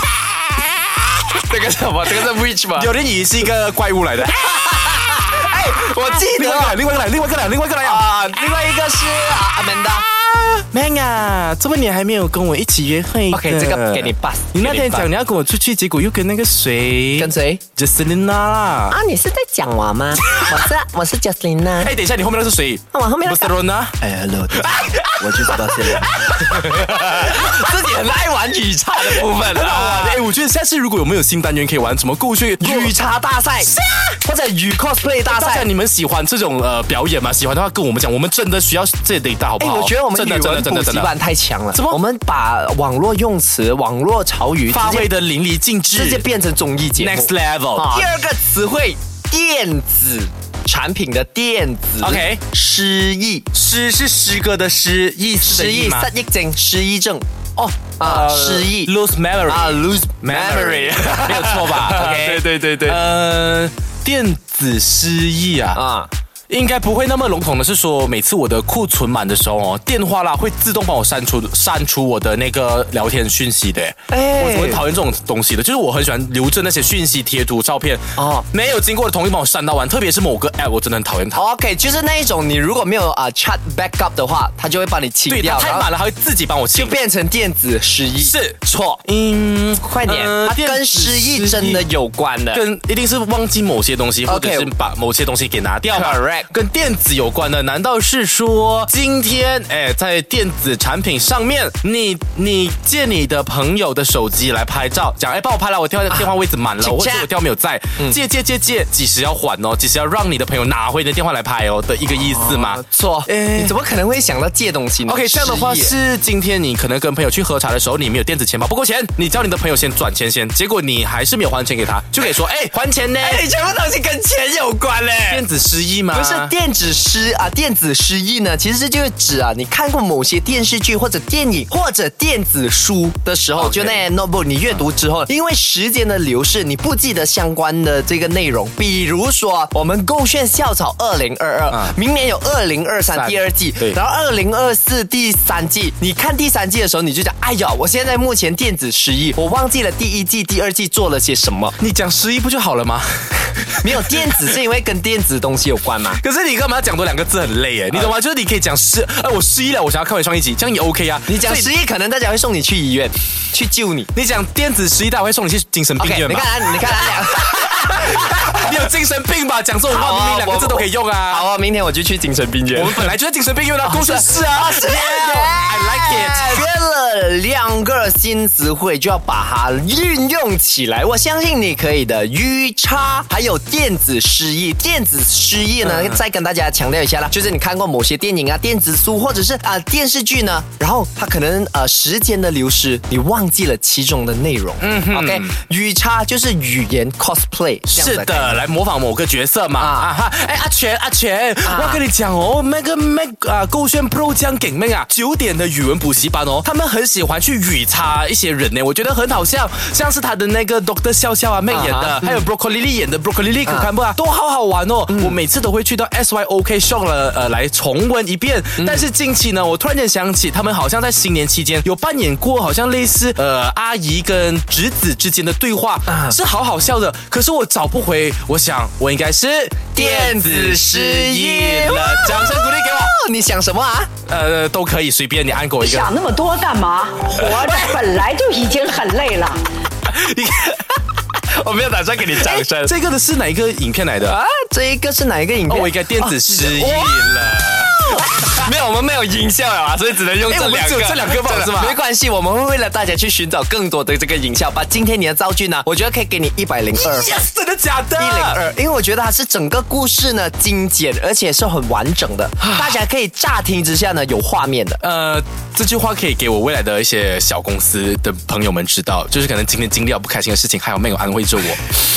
这个是什么？这个是 which 吗有人以为是一个怪物来的。 哎，我记另得哦外一个来，另外一个来，啊另外一个来，另外一个来啊！啊，另外一个是啊 Amanda。 man 啊，这么你还没有跟我一起约会的 OK，这个嗯给你 pass。你那天给 pass 讲你要跟我出去，结果又跟那个谁，跟谁 j u s t i n a 啦。啊？你是在讲我 吗？我是我是啊 Justin 呢。哎，等一下，你后面那是谁？那我后面那不个是 Rona。哎，hello，我就是 Justin。自己很爱玩语差的部分啊。哎，我觉得下次如果有没有新单元可以玩什么够去语差大赛，或者语 cosplay 大大家赛。你们喜欢这种呃表演吗？喜欢的话跟我们讲，我们真的需要这 data 好不哎，好？我觉得我们真语的真的文真补的真习的班太强了，怎么我们把网络用词、网络潮语发直接挥的淋漓尽致，直接变成综艺节目。啊 next level。第二个词汇电子产品的电子 OK 失忆。诗是诗歌的诗，意思的失忆、意吗？失忆症、失忆症哦啊，失忆，lose memory 啊，lose memory， memory 没 有错吧对对对对对，呃，电子失忆啊，啊，应该不会那么笼统的是说，每次我的库存满的时候哦，电话啦会自动帮我删除删除我的那个聊天讯息的。哎我我很讨厌这种东西的，就是我很喜欢留着那些讯息、贴图、照片哦哦，没有经过的同意帮我删到完，特别是某个 app，我真的很讨厌它。 OK，就是那一种，你如果没有啊、chat backup 的话，它就会把你清对，它掉，太然后满了，它会自己帮我清。变成电子失忆。是错，嗯，快点，呃它电跟子失忆失真的忆有关的。跟一定是忘记某些东西，或者 OK 是把某些东西给拿掉嘛。 Correct 跟电子有关的，难道是说今天哎，在电子产品上面，你你借你的朋友的手机来拍照，讲哎帮我拍了，我电话电话位置满了，请嗯或者假我电话没有在，借借借借，几时要还哦？几时要让你的朋友拿回你的电话来拍哦的一个意思嘛？错，哎你怎么可能会想到借东西呢 OK，这样的话失忆耶是今天你可能跟朋友去喝茶的时候，你没有电子钱包不够钱，你叫你的朋友先转钱先，结果你还是没有还钱给他，就可以说 哎还钱呢。哎，全部东西跟钱有关嘞电。子失忆吗？不是电子失啊，电子失忆呢，其实就是指啊，你看过某些电视剧或者电影或者电子书的时候 OK 就那些 notebook 你阅读之后，因为时间的流逝，你不记得相关的这个内容。比如说，我们《勾选校草二零二二嗯》，明年有二零二啊三三第二季，对然后二零二四第三季，你看第三季的时候，你就讲，哎呀，我现在目前电子失忆，我忘记了第一季、第二季做了些什么。你讲失忆不就好了吗？没有电子是因为跟电子东西有关吗？ 可是你干嘛讲多两个字很累哎，你懂吗？就是你可以讲失，哎，我失忆了，我想要看完上一集，这样也 OK 啊。你讲所以失忆，可能大家会送你去医院去救你。你讲电子失忆，大家会送你去精神病 OK，院你吧？看啊，你看啊，两你有精神病吧？讲这种好话，啊明明两个字都可以用好啊。啊，明天我就去精神病院我们。本来就是精神病院啊，工程师啊。是 Yeah，I like it。学了两个新词汇，就要把它运用起来。我相信你可以的。鱼叉，还有电子失忆。电子失忆呢，嗯再跟大家强调一下啦，就是你看过某些电影啊、电子书或者是啊、电视剧呢，然后它可能呃时间的流失，你忘记了其中的内容。嗯 OK，语叉就是语言 cosplay 这样是概念的，来模仿某个角色嘛啊啊哈！哎，阿全阿全，我要跟你讲哦，那个那啊，勾选 Pro 江给妹啊，九点的语文补习班哦，他们很喜欢去语插一些人呢，我觉得很好笑，像是他的那个 Doctor 笑笑啊妹演啊的，还有 Broccoli Lee 演的 Broccoli Lee 可看不啊，都好好玩哦。我每次都会去到 SYOK Show 了呃来重温一遍，但是近期呢，我突然间想起他们好像在新年期间有扮演过，好像类似呃阿姨跟侄子之间的对话，是好好笑的，可是我找不回，我想我应该是电子失 忆了，掌声鼓励给我，哦，你想什么啊？呃都可以随便你按给我一 个，想那么多干嘛？活着本来就已经很累了。我没有打算给你掌声哎这个的是哪一个影片来的？啊，这一个是哪一个影哦，片？我应该电子失忆哇了。没有，我们没有音效了啊，所以只能用哎这我们两只有个，这两个吧真的是吧没关系，我们会为了大家去寻找更多的这个音效，把今天你的造句呢，我觉得可以给你一百零二。 Yes，真的假的？一零二，因为我觉得它是整个故事呢精简，而且是很完整的，大家可以乍听之下呢有画面的。呃，这句话可以给我未来的一些小公司的朋友们知道，就是可能今天经历了不开心的事情，还有没有安慰着 我。